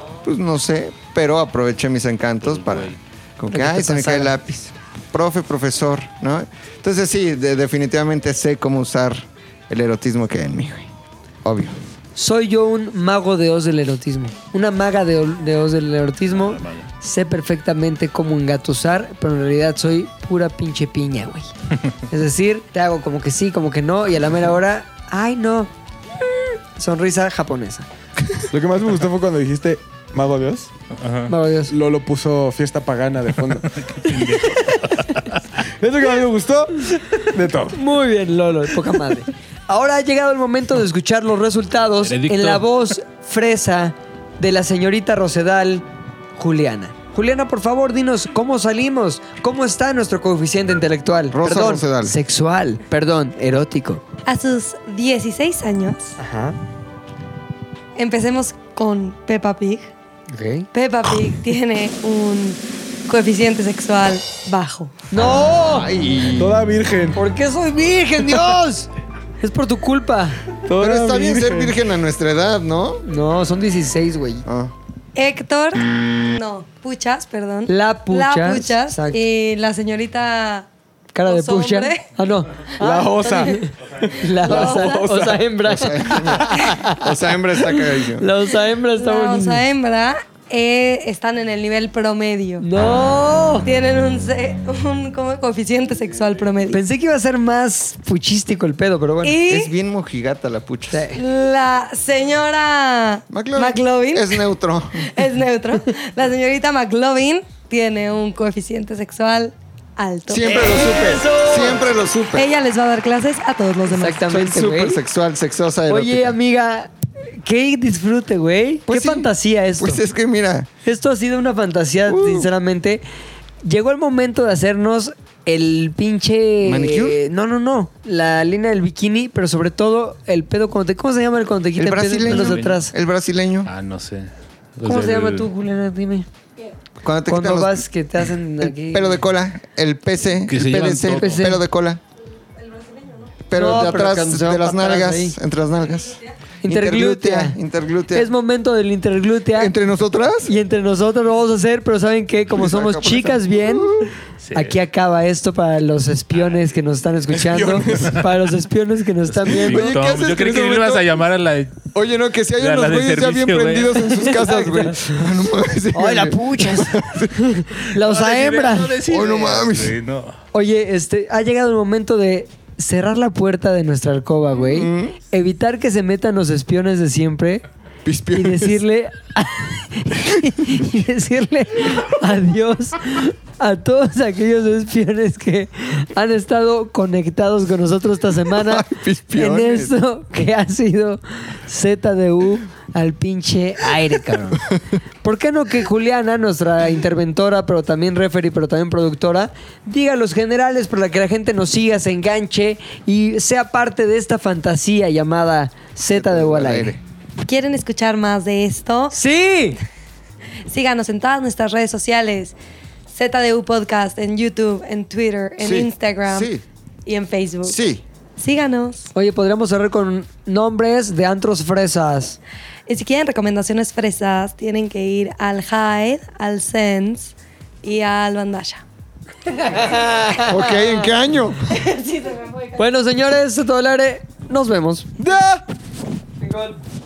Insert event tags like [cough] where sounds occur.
Pues no sé, pero aproveché mis encantos para. Como que, Para que ay, te se me cae el pasara". lápiz. Profe, profesor, ¿no? Entonces sí, de- definitivamente sé cómo usar el erotismo que hay en mí, güey. Obvio. Soy yo un mago de Oz del erotismo. Una maga de, ol- de Oz del erotismo. Sé perfectamente cómo engatusar, pero en realidad soy pura pinche piña, güey. es decir, te hago como que sí, como que no, y a la mera hora, ay no. Sonrisa japonesa. Lo que más me gustó fue cuando dijiste Mago Dios. Ajá. Mago de Oz. Lolo puso fiesta pagana de fondo. [laughs] es lo que más me gustó de todo. Muy bien, Lolo, poca madre. Ahora ha llegado el momento de escuchar los resultados Veredicto. en la voz fresa de la señorita Rosedal, Juliana. Juliana, por favor, dinos cómo salimos, cómo está nuestro coeficiente intelectual, Rosa perdón, Rosedal. sexual, perdón, erótico. A sus 16 años, empecemos con Peppa Pig. Peppa Pig tiene un coeficiente sexual bajo. ¡No! Toda virgen. ¿Por qué soy virgen, Dios? es por tu culpa. Toda Pero está bien ser virgen a nuestra edad, ¿no? No, son 16, güey. Ah. Héctor, no, Puchas, perdón. La Puchas, La Puchas exacto. y la señorita... Cara de Oso pucha. hombre. Ah, no. La osa. [laughs] La, osa, osa. osa hembra. O sea, hembra está cagadísimo. La osa hembra está La bonita. osa hembra eh, están en el nivel promedio. No. Tienen un, se- un como coeficiente sexual promedio. Pensé que iba a ser más fuchístico el pedo, pero bueno. y Es bien mojigata la pucha. Sí. la señora McLovin, Es [laughs] es, neutro. neutro. La señorita McLovin tiene un coeficiente sexual alto. Siempre lo supe. Siempre lo supe. Ella les va a dar clases a todos los demás. Soy Exactamente, súper güey. sexual, sexosa, erótica. Oye, amiga, qué disfrute, güey. qué Pues sí. fantasía esto. Pues es que mira, Esto ha sido una fantasía, Uh. sinceramente. Llegó el momento de hacernos el pinche. ¿Manicure? eh, no, no, no. La línea del bikini, pero sobre todo el pedo cuando te. ¿Cómo se llama el cuando te quita el el pedo y brasileño. pelos de atrás? El brasileño. Ah, no sé. Los ¿Cómo se del- llama tú, Juliana? Dime. Cuando te Cuando quitan los- vas que te hacen el aquí. pelo de cola, el PC, Que el se llevan PDC, todo. pelo de cola. pero No, de pero atrás, canción de las para atrás nalgas, ahí. entre las nalgas. Interglútea. Interglútea. Es momento del interglútea. ¿Entre nosotras? Y entre nosotros lo vamos a hacer, pero ¿saben qué? Como somos chicas bien, aquí acaba esto para los espiones que nos están escuchando. [laughs] Para los espiones que nos están viendo. Oye, ¿qué haces Yo en creí que ese le ibas momento? a llamar a la. Oye, no, que si hay La- unos la de güeyes ya bien servicio, güey. prendidos en sus [laughs] casas, güey. Ah, [laughs] no mames, sí, ¡Ay, la güey. puchas! ¡La osaembra! ¡Oh, no mames! Sí, no. Oye, este, ha llegado el momento de cerrar la puerta de nuestra alcoba, güey. Evitar que se metan los espiones de siempre. Y decirle. [laughs] y decirle adiós a todos aquellos espiones que han estado conectados con nosotros esta [laughs] semana. en pispiones. esto que ha sido ZDU al pinche aire, cabrón. ¿Por qué no que Juliana, nuestra interventora, pero también referee, pero también productora, diga los generales para que la gente nos siga, se enganche y sea parte de esta fantasía llamada Z de al aire? ¿Quieren escuchar más de esto? ¡Sí! Síganos en todas nuestras redes sociales. ZDU Podcast en YouTube, en Twitter, en Sí, Instagram sí. y en Facebook. Sí. Síganos. Oye, podríamos cerrar con nombres de antros fresas. Y si quieren recomendaciones fresas, tienen que ir al Hyde, al Sense y al Bandaya. Ok, ¿en qué año? Bueno, señores, Z del aire, nos vemos.